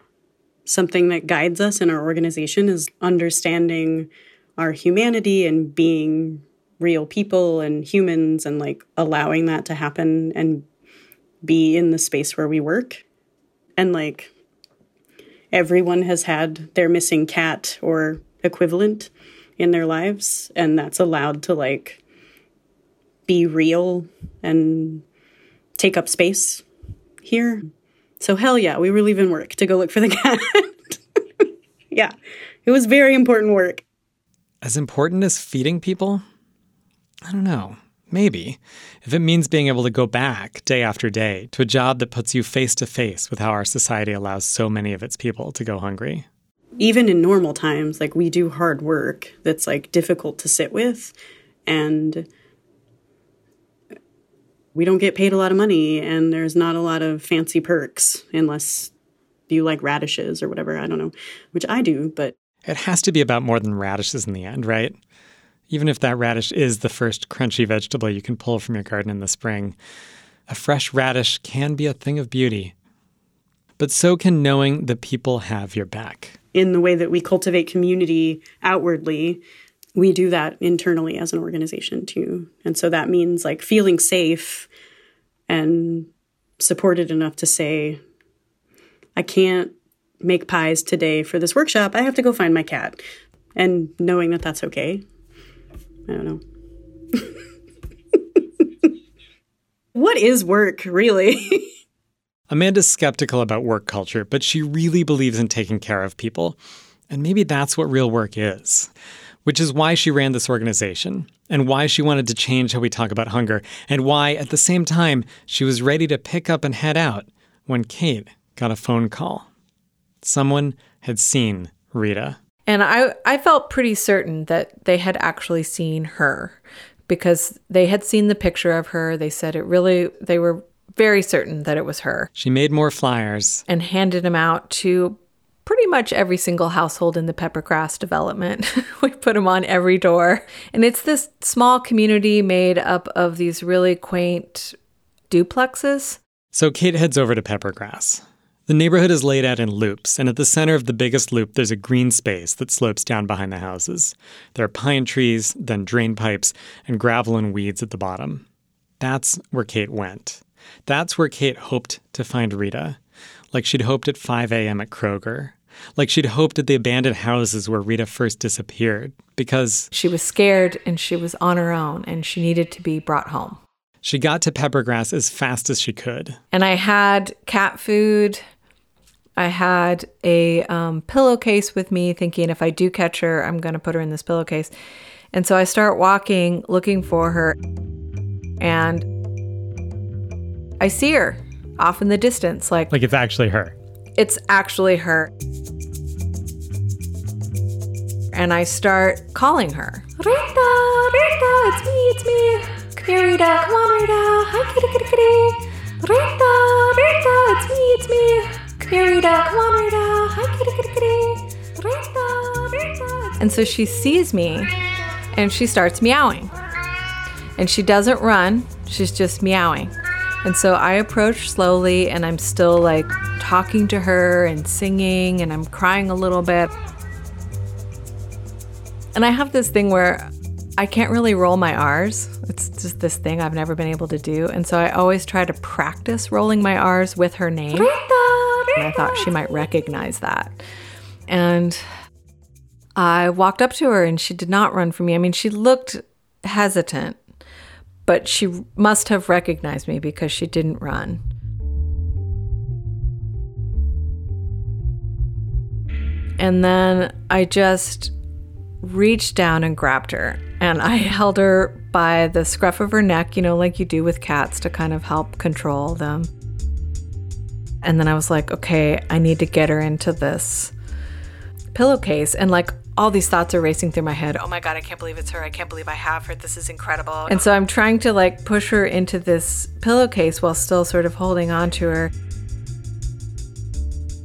something that guides us in our organization is understanding our humanity and being real people and humans and, like, allowing that to happen and be in the space where we work. And, like, everyone has had their missing cat or equivalent in their lives and that's allowed to like be real and take up space here. So hell yeah, we were leaving work to go look for the cat. yeah. It was very important work. As important as feeding people? I don't know. Maybe. If it means being able to go back day after day to a job that puts you face to face with how our society allows so many of its people to go hungry. Even in normal times, like we do hard work that's like difficult to sit with and we don't get paid a lot of money and there's not a lot of fancy perks unless you like radishes or whatever, I don't know, which I do, but it has to be about more than radishes in the end, right? Even if that radish is the first crunchy vegetable you can pull from your garden in the spring, a fresh radish can be a thing of beauty. But so can knowing that people have your back. In the way that we cultivate community outwardly, we do that internally as an organization too. And so that means like feeling safe and supported enough to say, I can't make pies today for this workshop. I have to go find my cat. And knowing that that's okay. I don't know. what is work, really? Amanda's skeptical about work culture, but she really believes in taking care of people. And maybe that's what real work is, which is why she ran this organization and why she wanted to change how we talk about hunger, and why, at the same time, she was ready to pick up and head out when Kayte got a phone call. Someone had seen Rita. And I, I felt pretty certain that they had actually seen her because they had seen the picture of her. They said it really, they were very certain that it was her. She made more flyers and handed them out to pretty much every single household in the Peppergrass development. we put them on every door. And it's this small community made up of these really quaint duplexes. So Kayte heads over to Peppergrass. The neighborhood is laid out in loops, and at the center of the biggest loop, there's a green space that slopes down behind the houses. There are pine trees, then drain pipes, and gravel and weeds at the bottom. That's where Kayte went. That's where Kayte hoped to find Rita, like she'd hoped at 5 a.m. at Kroger, like she'd hoped at the abandoned houses where Rita first disappeared, because she was scared and she was on her own and she needed to be brought home. She got to Peppergrass as fast as she could. And I had cat food I had a um, pillowcase with me, thinking if I do catch her, I'm going to put her in this pillowcase. And so I start walking, looking for her, and I see her off in the distance. Like, like it's actually her. It's actually her. And I start calling her. Rita, Rita, it's me, it's me. Come here, Rita. Come on, Rita. Hi, kitty, kitty, kitty. Rita, Rita, it's me, it's me. Come on. Hi, kitty, kitty, kitty. And so she sees me and she starts meowing. And she doesn't run, she's just meowing. And so I approach slowly and I'm still like talking to her and singing and I'm crying a little bit. And I have this thing where I can't really roll my R's. It's just this thing I've never been able to do. And so I always try to practice rolling my R's with her name. Rita! And I thought she might recognize that. And I walked up to her and she did not run from me. I mean, she looked hesitant, but she must have recognized me because she didn't run. And then I just reached down and grabbed her. And I held her by the scruff of her neck, you know, like you do with cats to kind of help control them. And then I was like, okay, I need to get her into this pillowcase. And like all these thoughts are racing through my head. Oh my God, I can't believe it's her. I can't believe I have her. This is incredible. And so I'm trying to like push her into this pillowcase while still sort of holding on to her.